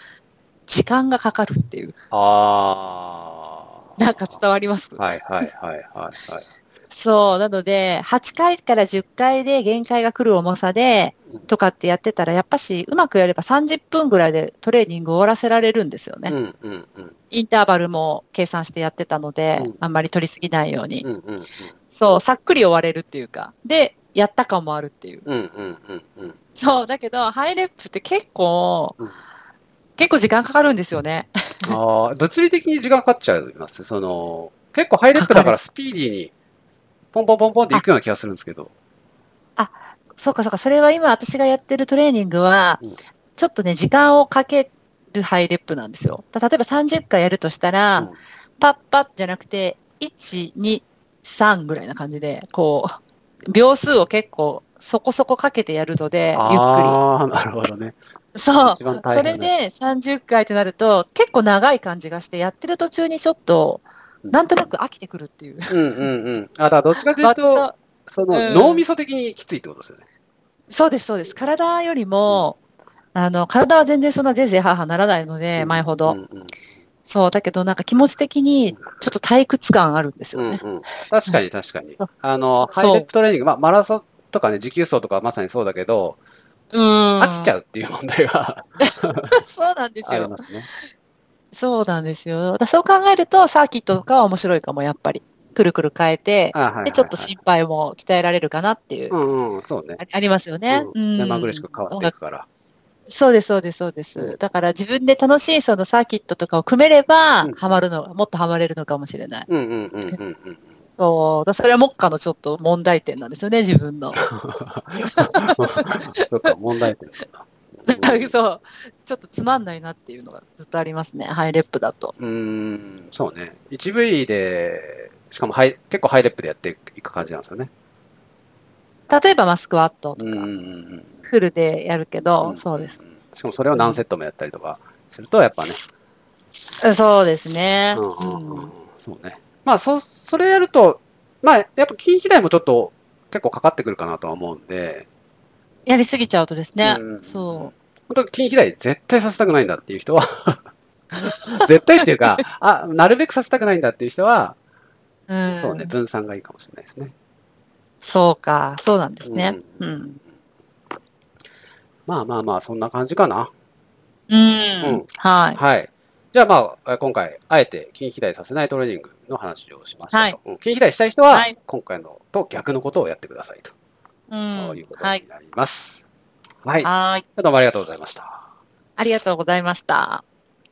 時間がかかるっていう。あー。なんか伝わりますはいはいはいはいはい。そう、なので、8回から10回で限界が来る重さでうん、とかってやってたら、やっぱし、うまくやれば30分ぐらいでトレーニング終わらせられるんですよね。うんうんうんインターバルも計算してやってたので、うんあんまり取りすぎないように。うんうんそう、さっくり終われるっていうか、で、やった感もあるっていう。うんうんうんうんそう、だけど、ハイレップって結構、うん結構時間かかるんですよね。 あー物理的に時間かかっちゃいます。その、結構ハイレップだからスピーディーに、ポンポンポンポンっていくような気がするんですけど。そうかそうか、それは今私がやってるトレーニングはうん、ちょっとね、時間をかけるハイレップなんですよ。だ例えば30回やるとしたら、うんパッパッじゃなくて、1、2、3ぐらいな感じで、こう、秒数を結構そこそこかけてやるので、ゆっくああ、なるほどね。り。そう。一番大それ変なやで30回ってなると、結構長い感じがして、やってる途中にちょっと、うんなんとなく飽きてくるっていう。うんうんうん。あ、だからどっちかというと、割とその、うん脳みそ的にきついってことですよね。そうです、そうです。体よりも、あの、体は全然そんなぜいぜいはーはーならないので、前ほど。うんうんそう、だけどなんか気持ち的にちょっと退屈感あるんですよね。うんうん確かに確かにそう。あの、そハうイレップトレーニング、まあ、マラソンとかね、持久走とかまさにそうだけど、うん飽きちゃう。うっていう問題がそうなんですありよ。ますね。そうなんですよ。だからそう考えると、サーキットとかは面白いかも、やっぱり。くるくる変えて、あはいはいはいで、ちょっと心配も鍛えられるかなっていう、うんうん、そうねあ。ありますよね。ううんん。目まぐるしく変わっていくから。そうです、そうです、そうです。だから自分で楽しいそのサーキットとかを組めれば、うんハマるのが、もっとハマれるのかもしれない。うんうんうんうんうん。そう。だからそれは目下のちょっと問題点なんですよね、自分の。 そっか、問題点なんだ。そう。ちょっとつまんないなっていうのがずっとありますね、ハイレップだと。うーん、そうね。1V で、しかもハイ結構ハイレップでやっていく感じなんですよね。例えばマスクワットとうんうんうか、んフルでやるけど、うん。そうです。ん。しかもそれを何セットもやったりとかすると、やっぱね。そうですね。うんうんうんううんん、そうね。まあ、そ、それやると、まあ、やっぱ筋肥大もちょっと結構かかってくるかなとは思うんで、やりすぎちゃうとですねう。んそ本当に筋肥大絶対させたくないんだっていう 人は、絶対っていうか、あ、なるべくさせたくないんだっていう人は、う。うんそうね、分散がいいかもしれないですね。そうか、そうなんですね。ううんん。まあまあまあ、そんな感じかな。うん。うんはい。はい。じゃあまあ、え今回、あえて筋肥大させないトレーニングの話をしましたと。はいうん筋肥大したい人ははい、今回のと逆のことをやってくださいと、うん。いうことはいに。なります。はい。はい。どうもありがとうございました。ありがとうございました。